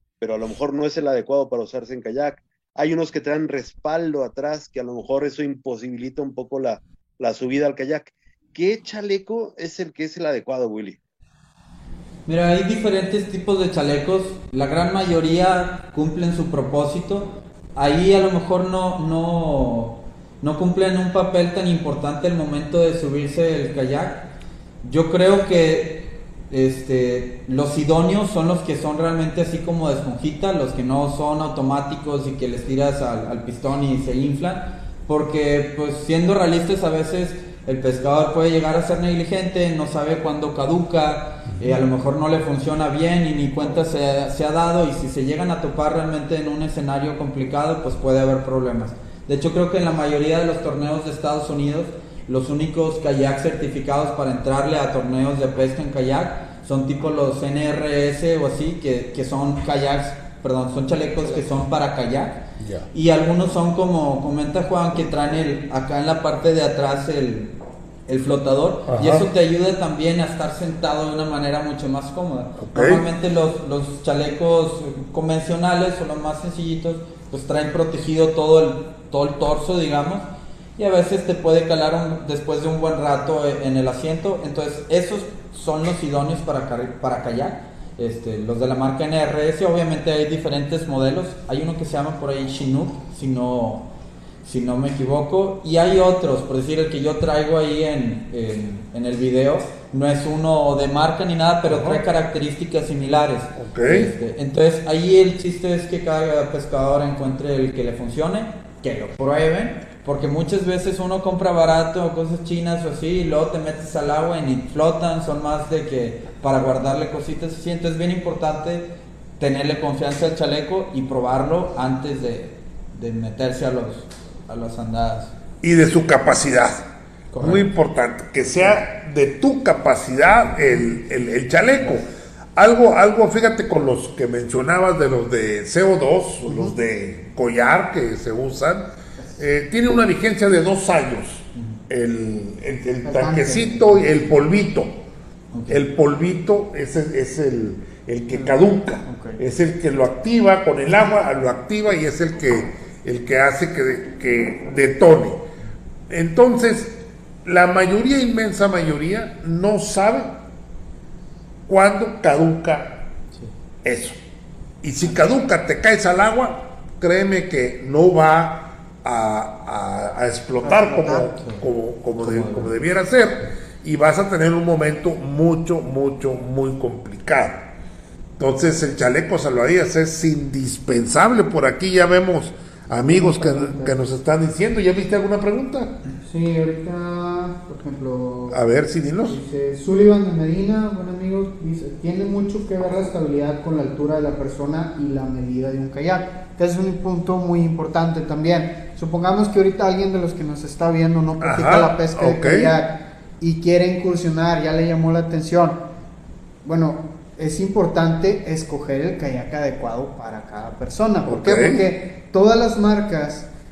pero a lo mejor no es el adecuado para usarse en kayak. Hay unos que traen respaldo atrás, que a lo mejor eso imposibilita un poco la, la subida al kayak. ¿Qué chaleco es el que es el adecuado, Willy? Mira, hay diferentes tipos de chalecos. La gran mayoría cumplen su propósito. Ahí a lo mejor no, no, no cumplen un papel tan importante el momento de subirse el kayak. Yo creo que este, los idóneos son los que son realmente así como de esponjita, los que no son automáticos y que les tiras al, pistón y se inflan, porque pues siendo realistas a veces el pescador puede llegar a ser negligente, no sabe cuándo caduca, eh, a lo mejor no le funciona bien y ni cuenta se ha dado y si se llegan a topar realmente en un escenario complicado pues puede haber problemas. De hecho, creo que en la mayoría de los torneos de Estados Unidos, los únicos kayak certificados para entrarle a torneos de pesca en kayak son tipo los NRS o así, que, son kayaks, perdón, son chalecos que son para kayak. Y algunos son como comenta Juan, que traen el, acá en la parte de atrás el, flotador y eso te ayuda también a estar sentado de una manera mucho más cómoda. Normalmente los, los chalecos convencionales o los más sencillitos pues traen protegido todo el, todo el torso, digamos, y a veces te puede calar después de un buen rato e, en el asiento. Entonces, esos son los idóneos para, para kayak. Este, los de la marca NRS, obviamente hay diferentes modelos. Hay uno que se llama por ahí Chinook, si no, si no me equivoco. Y hay otros, por decir, el que yo traigo ahí en, en, el video, no es uno de marca ni nada, pero trae características similares. Este, entonces, ahí el chiste es que cada pescador encuentre el que le funcione que lo prueben, porque muchas veces uno compra barato cosas chinas o así, y luego te metes al agua y ni flotan, son más de que para guardarle cositas así. Entonces es bien importante tenerle confianza al chaleco y probarlo antes de, de meterse a, los, a las andadas. y de su capacidad. Muy importante, que sea de tu capacidad el, chaleco. Algo, algo, fíjate con los que mencionabas de los de CO2, los de collar que se usan, eh, tiene una vigencia de dos años. El, el, tanquecito y el polvito. El polvito es, es el, que caduca, es el que lo activa con el agua, lo activa y es el que, el que hace que, que detone. Entonces, la mayoría, inmensa mayoría, no sabe cuándo caduca eso. Y si caduca, te caes al agua, créeme que no va a, explotar como, como, como, debiera ser y vas a tener un momento mucho, mucho, muy complicado. Entonces el chaleco salvavidas es indispensable. Por aquí ya vemos amigos que, que, nos están diciendo. ¿Ya viste alguna pregunta? Sí, ahorita, por ejemplo. A ver, si dinos. Dice Sullivan de Medina, buen amigo, dice: Tiene mucho que ver la estabilidad con la altura de la persona y la medida de un kayak. Que es un punto muy importante también. Supongamos que ahorita alguien de los que nos está viendo no practica la pesca de kayak y quiere incursionar, ya le llamó la atención. Bueno, es importante escoger el kayak adecuado para cada persona. ¿Por qué? Porque todas las marcas